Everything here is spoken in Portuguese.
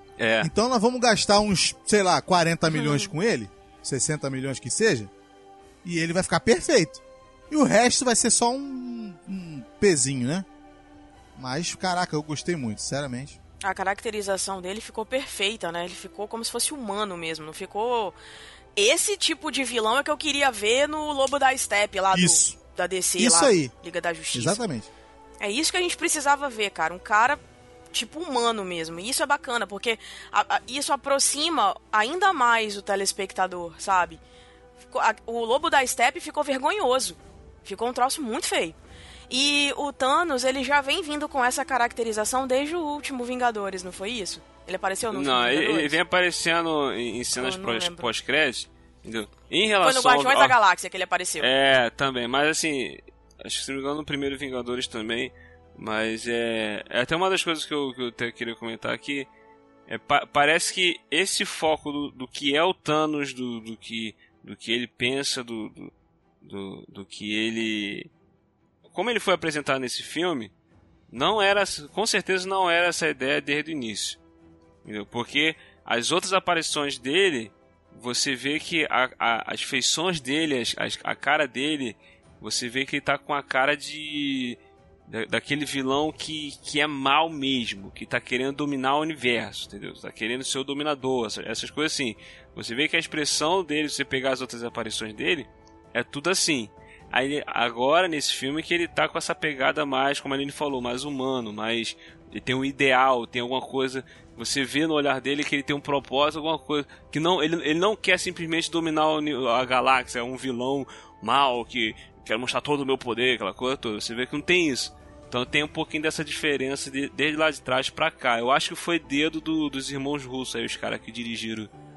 É, Então nós vamos gastar uns, sei lá, 40 milhões com ele, 60 milhões que seja, e ele vai ficar perfeito. E o resto vai ser só um, um pezinho, né? Mas, caraca, eu gostei muito, sinceramente. A caracterização dele ficou perfeita, né? Ele ficou como se fosse humano mesmo. Não ficou. Esse tipo de vilão é que eu queria ver no Lobo da Steppe lá Isso. do, da DC, Isso lá, aí. Liga da Justiça. Exatamente. É isso que a gente precisava ver, cara. Um cara tipo humano mesmo. E isso é bacana, porque a- a- isso aproxima ainda mais o telespectador, sabe? Ficou- a- o Lobo da Steppe ficou vergonhoso. Ficou um troço muito feio. E o Thanos, ele já vem vindo com essa caracterização desde o último Vingadores, não foi isso? Ele apareceu no Não, ele, ele vem aparecendo em, cenas pós-crédito? Em Foi relação no Guardiões ao, da Galáxia que ele apareceu. É, também, mas assim, acho que se não me engano no primeiro Vingadores também, mas é, é até uma das coisas que eu, que eu até queria comentar aqui, é, pa- parece que esse foco do, do que é o Thanos, do, do, que, do que ele pensa, do, do, do que ele... Como ele foi apresentado nesse filme, não era, com certeza não era essa ideia desde o início. Entendeu? Porque as outras aparições dele, você vê que a- a- as feições dele, as- a cara dele, você vê que ele tá com a cara de. da- daquele vilão que, que é mal mesmo, que tá querendo dominar o universo, entendeu? Tá querendo ser o dominador, essa- essas coisas assim. Você vê que a expressão dele, se você pegar as outras aparições dele, é tudo assim. Aí agora nesse filme que ele tá com essa pegada mais, como a Aline falou, mais humano, mais ele tem um ideal, tem alguma coisa, você vê no olhar dele que ele tem um propósito, alguma coisa que não, ele, ele não quer simplesmente dominar a galáxia, é um vilão mal que quer mostrar todo o meu poder, aquela coisa toda. Você vê que não tem isso. Então tem um pouquinho dessa diferença de- desde lá de trás pra cá. Eu acho que foi dedo do- dos irmãos russos aí, os caras que dirigiram